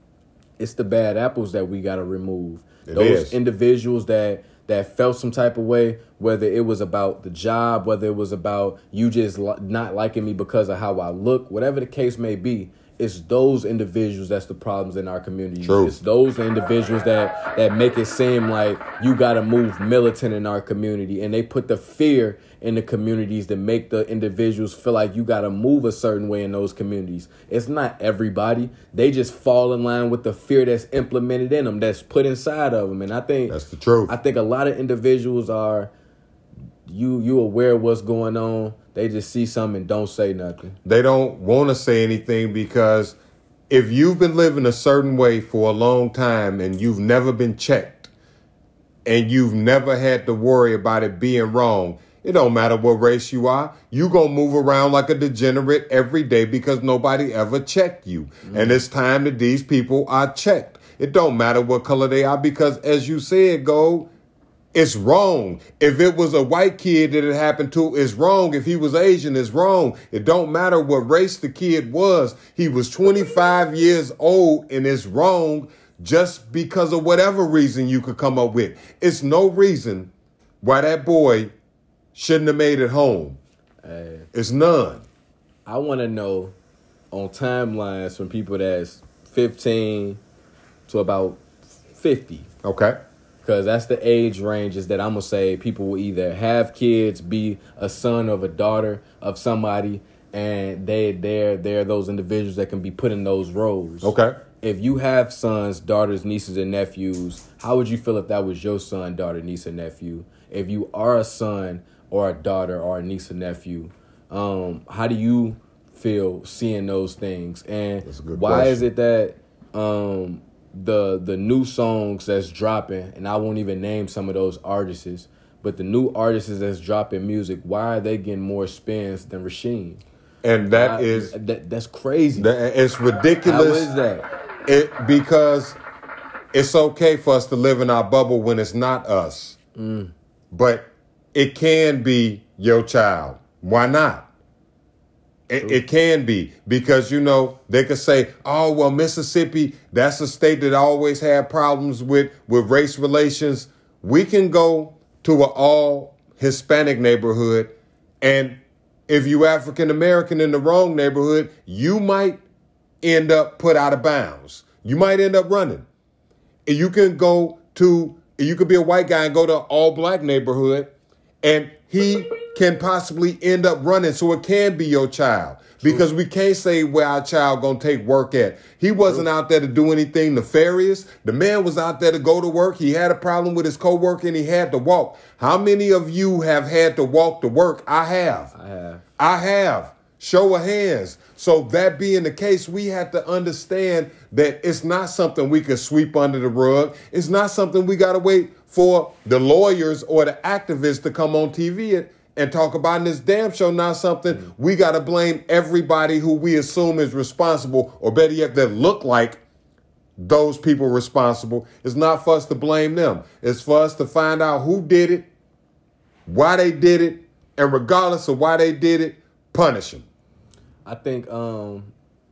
it's the bad apples that we got to remove. It Those is. individuals that that felt some type of way, whether it was about the job, whether it was about you just not liking me because of how I look, whatever the case may be, it's those individuals that's the problems in our community. True. It's those individuals that that make it seem like you got to move militant in our community, and they put the fear in the communities to make the individuals feel like you got to move a certain way in those communities. It's not everybody; they just fall in line with the fear that's implemented in them, that's put inside of them. And I think That's the truth. I think a lot of individuals are you you aware of what's going on. They just see something and don't say nothing. they don't want to say anything because if you've been living a certain way for a long time and you've never been checked and you've never had to worry about it being wrong, it don't matter what race you are. You gonna move around like a degenerate every day because nobody ever checked you. Mm-hmm. And it's time that these people are checked. It don't matter what color they are because as you said, go, it's wrong. If it was a white kid that it happened to, it's wrong. If he was Asian, it's wrong. It don't matter what race the kid was. He was 25 years old and it's wrong just because of whatever reason you could come up with. It's no reason why that boy shouldn't have made it home. Hey, It's none. I want to know on timelines from people that's 15 to about 50. Okay. Because that's the age ranges that I'm to say people will either have kids, be a son of a daughter of somebody, and they, they're, they're those individuals that can be put in those roles. Okay. If you have sons, daughters, nieces, and nephews, how would you feel if that was your son, daughter, niece, and nephew? If you are a son or a daughter or a niece or nephew, um, how do you feel seeing those things? And That's a good why is it that um, the the new songs that's dropping, and I won't even name some of those artists, but the new artists that's dropping music, why are they getting more spins than Rasheem? And that Why- is, that, that's crazy. that, it's ridiculous. is that? It because it's okay for us to live in our bubble when it's not us. Mm. But it can be your child. Why not? It, it can be because you know they could say, "Oh well, Mississippi, that's a state that always had problems with with race relations." We can go to an all Hispanic neighborhood, and if you African American in the wrong neighborhood, you might end up put out of bounds. You might end up running. And you can go to you could be a white guy and go to an all black neighborhood and he can possibly end up running so it can be your child. Because we can't say where our child gonna take work at. He wasn't out there to do anything nefarious. The man was out there to go to work. He had a problem with his coworker and he had to walk. How many of you have had to walk to work? I have. I have. I have. Show of hands. So that being the case, we have to understand that it's not something we can sweep under the rug. It's not something we got to wait for the lawyers or the activists to come on TV and, talk about in this damn show. Not something we got to blame everybody who we assume is responsible, or better yet, that look like those people responsible. It's not for us to blame them. It's for us to find out who did it, why they did it, and regardless of why they did it, punish them. I think um,